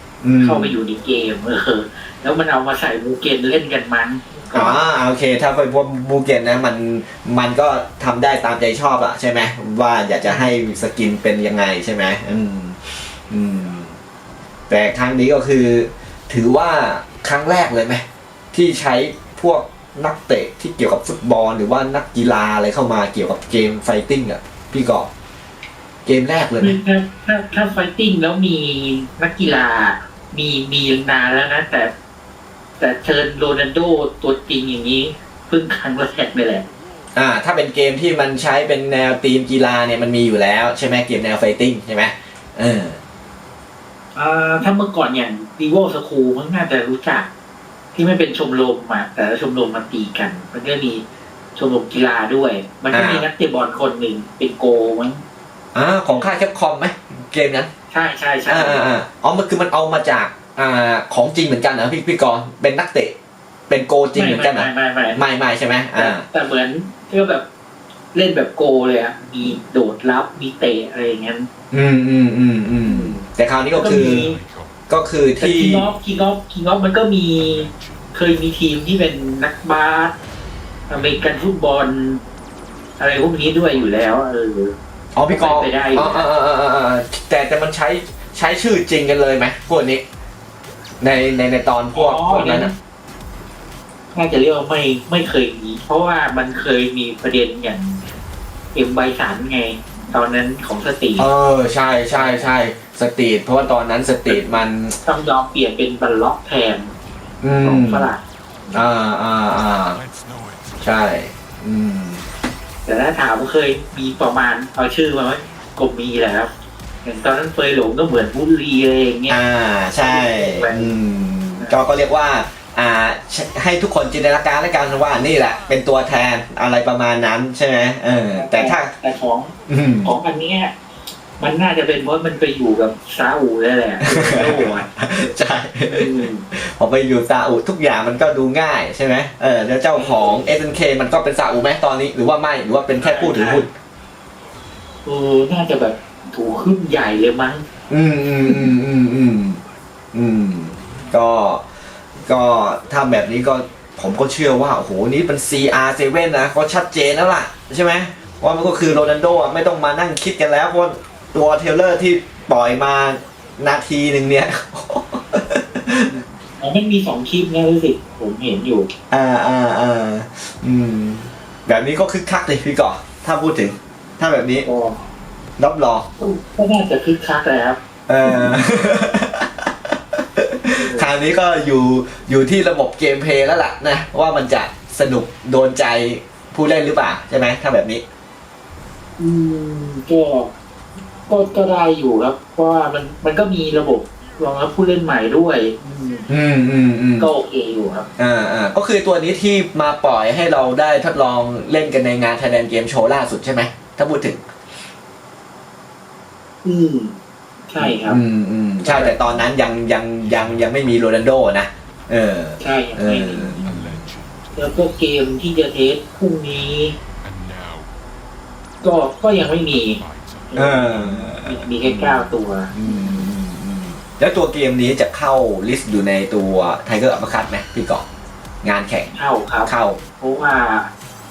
เออว่าอืมเข้าไปอยู่ในเกมเออแล้วมันเอามาใส่บูเกนเล่นกันมั้งอ๋อโอเค ถ้าไปพวกบูเกนนะมันมันก็ทำได้ตามใจชอบอะใช่ไหมว่าอยากจะให้สกินเป็นยังไงใช่ไหมอืมอืมแต่ครั้งนี้ก็คือ ถือว่าครั้งแรกเลยไหมที่ใช้พวกนักเตะที่เกี่ยวกับฟุตบอลหรือว่านักกีฬาอะไรเข้ามาเกี่ยวกับเกมไฟติ้งอะพี่กอบเกมแรกเลยไหมถ้าถ้าถ้าไฟติ้งแล้วมีนักกีฬา มีมีนานแล้วนะแต่แต่เชิญโรนัลโดตัวจริงอย่างนี้เพิ่งครั้งแรกเลยแหละอ่า ถ้าเป็นเกมที่มันใช้เป็นแนวทีมกีฬาเนี่ยมันมีอยู่แล้ว ใช่ไหมเกมแนวไฟติ้งใช่ไหมเอออ่าถ้าเมื่อก่อนอย่างดีโวสคูมันน่าจะรู้จัก ที่ไม่เป็นชมรมอะแต่ละชมรมมันตีกัน มันก็มีชมรมกีฬาด้วย มันก็มีอ่านันักเตะบอลคนหนึ่งเป็นโกมั้งอ่าของค่ายแคปคอมไหมเกมนั้น ใช่ใช่ใช่อ่าอ่าอ่าอ๋อมันคือมันเอามาจากอ่าของจริงเหมือนกันนะพี่พี่กรณ์เป็นนักเตะ เป็นโกจริงเหมือนกันไม่อะไม่ไม่ไม่ไม่ไม่ใช่ไหมแต่อ่าแต่เหมือนก็แบบเล่นแบบโกเลยอะมีโดดรับมีเตะอะไรอย่างเงี้ยอืมอืมอืมอืมแต่คราวนี้ก็คือมีก็คือแต่ที่คิงออฟคิงออฟคิงออฟมันก็มีเคยมีทีมที่เป็นนักบาสอเมริกันฟุตบอล อะไรพวกนี้ด้วยอยู่แล้ว เออ อ๋อพี่กอไปได้อ๋ออ๋ออ๋ออ๋ออ๋อแต่แต่มันใช้ใช้ชื่อจริงกันเลยไหมพวกนี้ ในในในตอนพวกพวกนั้นอะน่าจะเรียกว่าไม่ไม่เคยมี เพราะว่ามันเคยมีประเด็นอย่างเอ็มไบสันไง ตอนนั้นของสตรีเออใช่ใช่ใช่สตรีทเพราะว่าตอนนั้นสตรีทมัน ต้องยอมเปลี่ยนเป็นบัลล็อกแทนอืของมฝรั่งอ่าอ่าอ่า Let's know it. ใช่ อืม แต่ถ้าถามว่าเคยมีประมาณเอาชื่อมาไหมก็มีแหละครับอย่างตอนนั้นเฟยหลงก็เหมือนบุรีอะไรอย่างเงี้ยอ่าใช่อืมก็ก็เรียกว่าอ่าให้ทุกคนจินตนาการแล้วกันว่านี่แหละ เป็นตัวแทนอะไรประมาณนั้นใช่ไหมเออแต่ถ้าแต่ของอืมของอันเนี้ย มันน่าจะเป็นเพราะมันไปอยู่กับซาอุแล้วแหละโอ้โหอะใช่อืมพอไปอยู่ซาอุทุกอย่างมันก็ดูง่ายใช่ไหมเออแล้วเจ้าของ SNK มันก็เป็นซาอุไหมตอนนี้ หรือว่าไม่หรือว่าเป็นแค่ผู้ถือหุ้นเออน่าจะแบบถูกขึ้นใหญ่เลยมั้งอืมอืมอืมอืมอืมอืมก็ก็ถ้าแบบนี้ก็ผมก็เชื่อว่าโอ้โหนี่เป็น CR7 นะก็ชัดเจนแล้วล่ะ ใช่ไหมว่ามันก็คือโรนัลโดอะไม่ต้องมานั่งคิดกันแล้วเพราะ ตัวเทรลเลอร์ที่ปล่อยมานาทีหนึ่งเนี่ย อ๋อมันมีสองคลิปนะรู้สึกผมเห็นอยู่ อ่าอ่าอ่าอืม แบบนี้ก็คึกคักเลยพี่ก่อ ถ้าพูดถึง ถ้าแบบนี้ก็รับรอง ก็น่าจะคึกคักเลยครับ เออ คราวนี้ก็อยู่อยู่ที่ระบบเกมเพลย์แล้วล่ะนะ ว่ามันจะสนุกโดนใจผู้เล่นหรือเปล่า ใช่ไหมถ้าแบบนี้ อืมก็ ก็ก็ได้อยู่ครับ เพราะว่ามันมันก็มีระบบรองรับผู้เล่นใหม่ด้วยอืมอืมอืมอืมก็โอเคอยู่ครับ อ่าอ่าก็คือตัวนี้ที่มาปล่อยให้เราได้ทดลองเล่นกันในงาน Thailand Game Show ล่าสุดใช่ไหมถ้าพูดถึง อืมใช่ครับ อืมอืมใช่แต่ตอนนั้นยังยังยังยังไม่มีโรนัลโดนะเออ ใช่ยังเอไม่อ มี A legend. แล้วก็เกมที่จะเทสพรุ่งนี้ And now, ก็ก็ยังไม่มี my time. เออ มีมีแค่เก้าตัว อืมอืมอืมแล้วตัวเกมนี้จะเข้าลิสต์อยู่ในตัว Tiger Uppercut ไหมพี่กอกงานแข่งเข้าครับ เข้า เพราะว่า